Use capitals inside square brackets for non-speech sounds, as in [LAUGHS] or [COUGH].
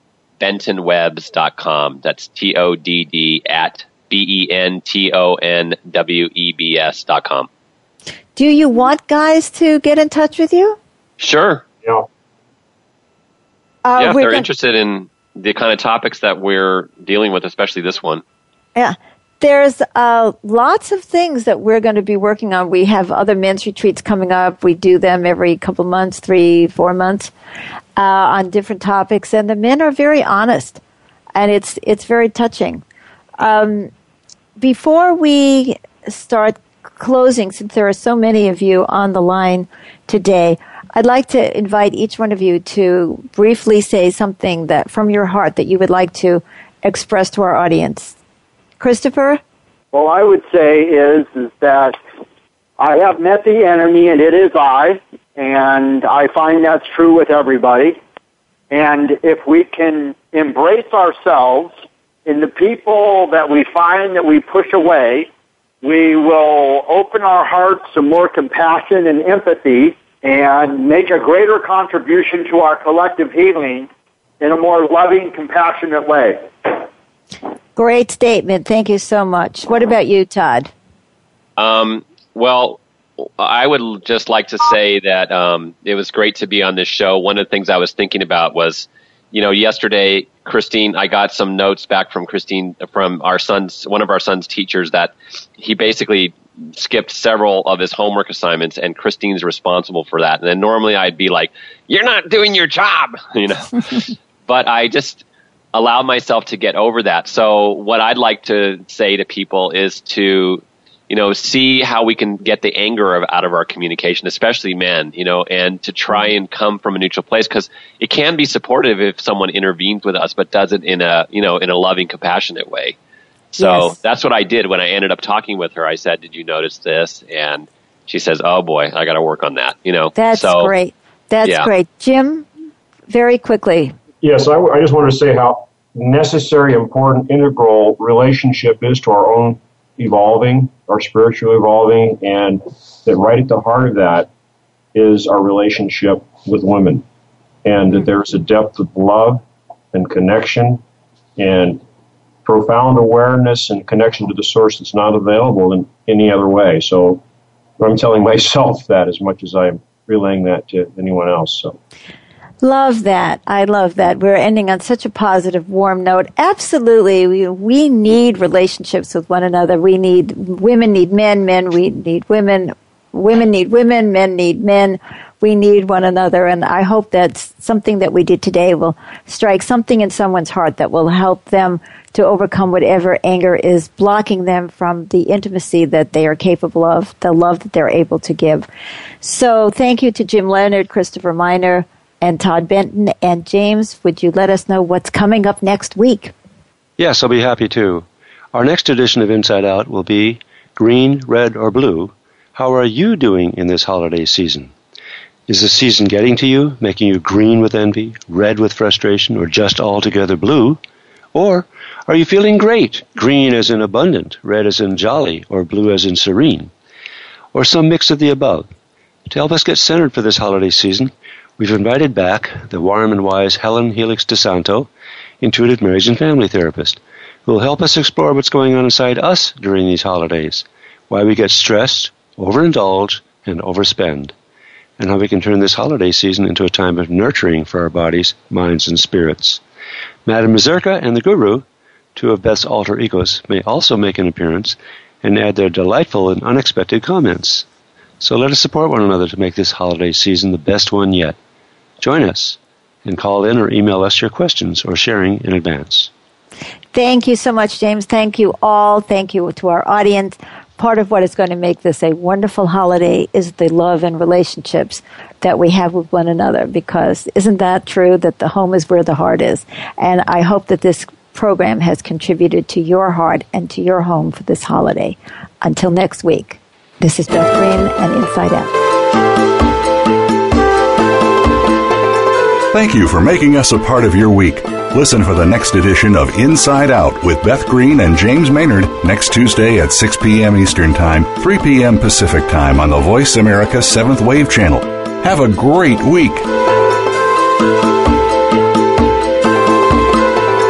bentonwebs.com. That's T O D D at B E N T O N W E B S dot com. Do you want guys to get in touch with you? Sure. Yeah. Uh, yeah, if they're gonna, interested in the kind of topics that we're dealing with, especially this one. Yeah. There's uh, lots of things that we're going to be working on. We have other men's retreats coming up. We do them every couple months, three, four months, uh, on different topics, and the men are very honest, and it's it's very touching. Um, before we start closing, since there are so many of you on the line today, I'd like to invite each one of you to briefly say something that from your heart that you would like to express to our audience. Christopher? Well, I would say is, is that I have met the enemy and it is I, and I find that's true with everybody. And if we can embrace ourselves in the people that we find that we push away, we will open our hearts to more compassion and empathy and make a greater contribution to our collective healing in a more loving, compassionate way. Great statement. Thank you so much. What about you, Todd? Um, well, I would just like to say that um, it was great to be on this show. One of the things I was thinking about was, you know, yesterday, Christine, I got some notes back from Christine from our son's one of our son's teachers that he basically skipped several of his homework assignments, and Christine's responsible for that. And then normally I'd be like, "You're not doing your job," [LAUGHS] you know. [LAUGHS] but I just allowed myself to get over that. So what I'd like to say to people is to you know, see how we can get the anger of, out of our communication, especially men, you know, and to try and come from a neutral place because it can be supportive if someone intervenes with us, but does it in a, you know, in a loving, compassionate way. So yes. that's what I did when I ended up talking with her. I said, "Did you notice this?" And she says, "Oh boy, I got to work on that." You know, that's so, great. That's yeah. great, Jim. Very quickly. Yes, I, I just wanted to say how necessary, important, integral relationship is to our own evolving, our spiritual evolving, and that right at the heart of that is our relationship with women, and that mm-hmm. there's a depth of love and connection and profound awareness and connection to the source that's not available in any other way. So I'm telling myself that as much as I'm relaying that to anyone else. So. Love that. I love that. We're ending on such a positive, warm note. Absolutely. We, we need relationships with one another. We need, women need men, men we need women, women need women, men need men. We need one another. And I hope that something that we did today will strike something in someone's heart that will help them to overcome whatever anger is blocking them from the intimacy that they are capable of, the love that they're able to give. So thank you to Jim Leonard, Christopher Miner, and Todd Benton. And James, would you let us know what's coming up next week? Yes, I'll be happy to. Our next edition of Inside Out will be Green, Red, or Blue. How are you doing in this holiday season? Is the season getting to you, making you green with envy, red with frustration, or just altogether blue? Or are you feeling great, green as in abundant, red as in jolly, or blue as in serene? Or some mix of the above? To help us get centered for this holiday season, we've invited back the warm and wise Helen Helix DeSanto, intuitive marriage and family therapist, who will help us explore what's going on inside us during these holidays, why we get stressed, overindulge, and overspend, and how we can turn this holiday season into a time of nurturing for our bodies, minds, and spirits. Madame Mazurka and the Guru, two of Beth's alter egos, may also make an appearance and add their delightful and unexpected comments. So let us support one another to make this holiday season the best one yet. Join us and call in or email us your questions or sharing in advance. Thank you so much, James. Thank you all. Thank you to our audience part of what is going to make this a wonderful holiday is the love and relationships that we have with one another because isn't that true that the home is where the heart is? And i hope that this program has contributed to your heart and to your home for this holiday. Until next week this is beth green and inside out. Thank you for making us a part of your week. Listen for the next edition of Inside Out with Beth Green and James Maynard next Tuesday at 6 p.m. Eastern Time, 3 p.m. Pacific Time on the Voice America 7th Wave Channel. Have a great week.